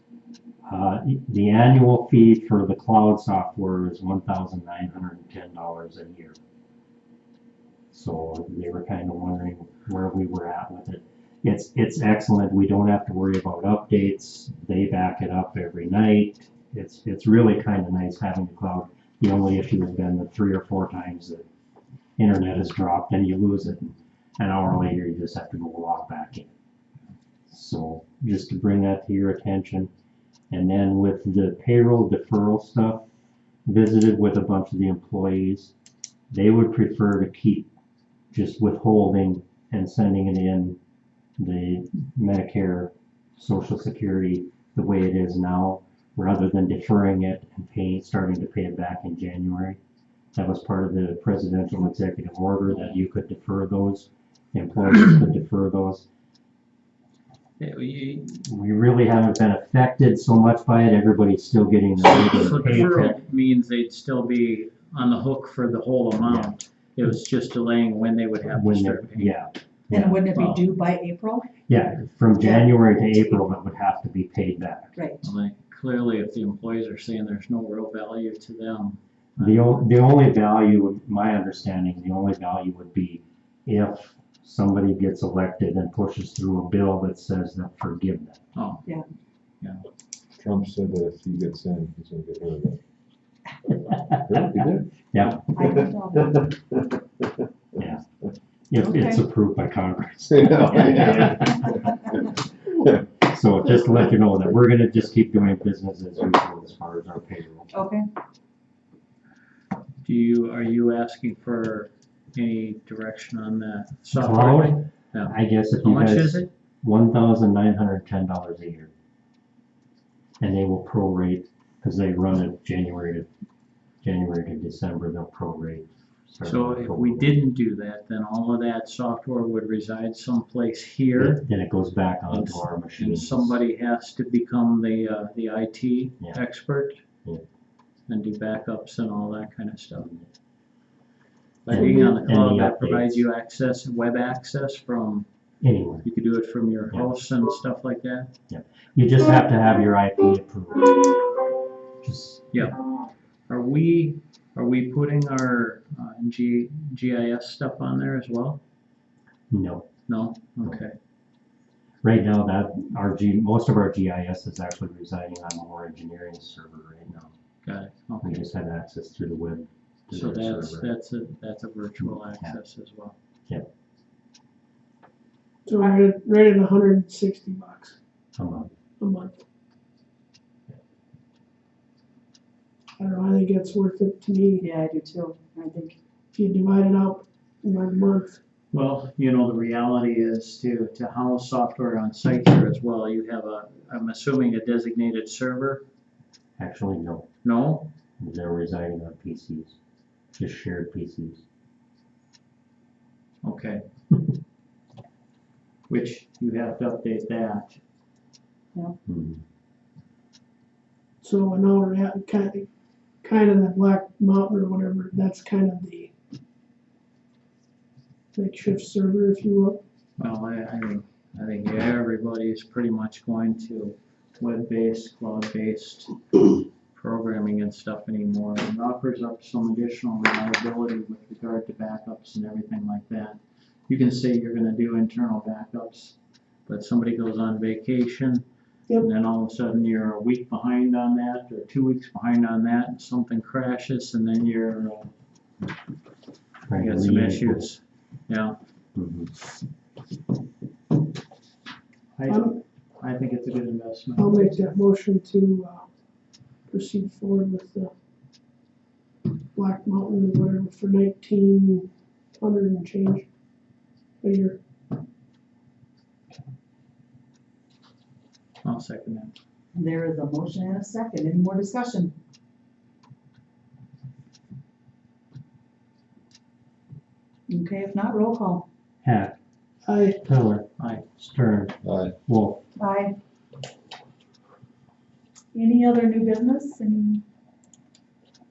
Uh, The annual fee for the cloud software is $1,910 a year. So they were kind of wondering where we were at with it. It's, it's excellent. We don't have to worry about updates. They back it up every night. It's, it's really kind of nice having the cloud. The only issue has been the three or four times the internet has dropped and you lose it. An hour later, you just have to go log back in. So just to bring that to your attention. And then with the payroll deferral stuff, visited with a bunch of the employees. They would prefer to keep just withholding and sending it in the Medicare, Social Security, the way it is now, rather than deferring it and paying, starting to pay it back in January. That was part of the presidential executive order that you could defer those, employers could defer those Yeah, well, you- we really haven't been affected so much by it. Everybody's still getting the So regular paycheck. deferral means they'd still be on the hook for the whole amount. It was just delaying when they would have to When they, start paying. yeah, And yeah, wouldn't it Wow. be due by April? yeah. From January to April, it would have to be paid back. Right. Like, clearly, if the employees are saying there's no real value to them. um, The o- the only value, my understanding, the only value would be if somebody gets elected and pushes through a bill that says that forgive them. Oh, Trump said that if he gets in, he's gonna get rid of it. Really? He did? I don't know. If it's Okay. approved by Congress. Yeah. So just to let you know that we're gonna just keep doing business as usual as far as our payroll. Okay, do you, are you asking for any direction on that software? Cloud, Yeah. I guess if How you much is guys it? one thousand nine hundred ten dollars a year. And they will prorate, because they run it January to, January to December, they'll prorate. starting So if we October. didn't do that, then all of that software would reside someplace here. Then then it goes back onto our machine. And somebody has to become the, uh, the IT Yeah. expert. Yeah. And do backups and all that kind of stuff. By And- being on the and cloud, the that provides updates. you access, web access from, Anyway, you could do it from your Yeah. house and stuff like that. you just have to have your IP approved. Just, Are we, are we putting our, uh, G, GIS stuff on there as well? no, No? Okay. right now that, our G, most of our GIS is actually residing on our engineering server right now. Got it. We Okay. just have access through the web. to So their that's, server. that's a, that's a virtual access as well. So we're at, right at hundred and sixty bucks Come on. a month. I don't know, I think it's worth it to me, yeah, I do too, I think. if you divide it out by month, Well, you know, the reality is to, to house software on site here as well, you have a, I'm assuming a designated server? Actually, no. No? They're residing on PCs, just shared PCs. Okay. Which you have to update that. Hmm. so now we're at kind of, kind of that Black Mountain or whatever, that's kind of the makeshift server, if you will, Well, I, I think, I think everybody's pretty much going to web-based, cloud-based programming and stuff anymore. It offers up some additional reliability with regard to backups and everything like that. You can say you're gonna do internal backups, but somebody goes on vacation, Yep. and then all of a sudden you're a week behind on that, or two weeks behind on that, and something crashes, and then you're, uh, Right, you got some we- issues. Yeah, Mhm. I, I'm, I think it's a good investment. Um, I'll make that motion to, uh, proceed forward with the Black Mountain or whatever for nineteen hundred and change a year. I'll second that. There is a motion and a second, any more discussion? Okay, if not, roll call. Hack, I, Pillar. Aye. Stern, Aye. Wolf. Aye. Any other new business? Any-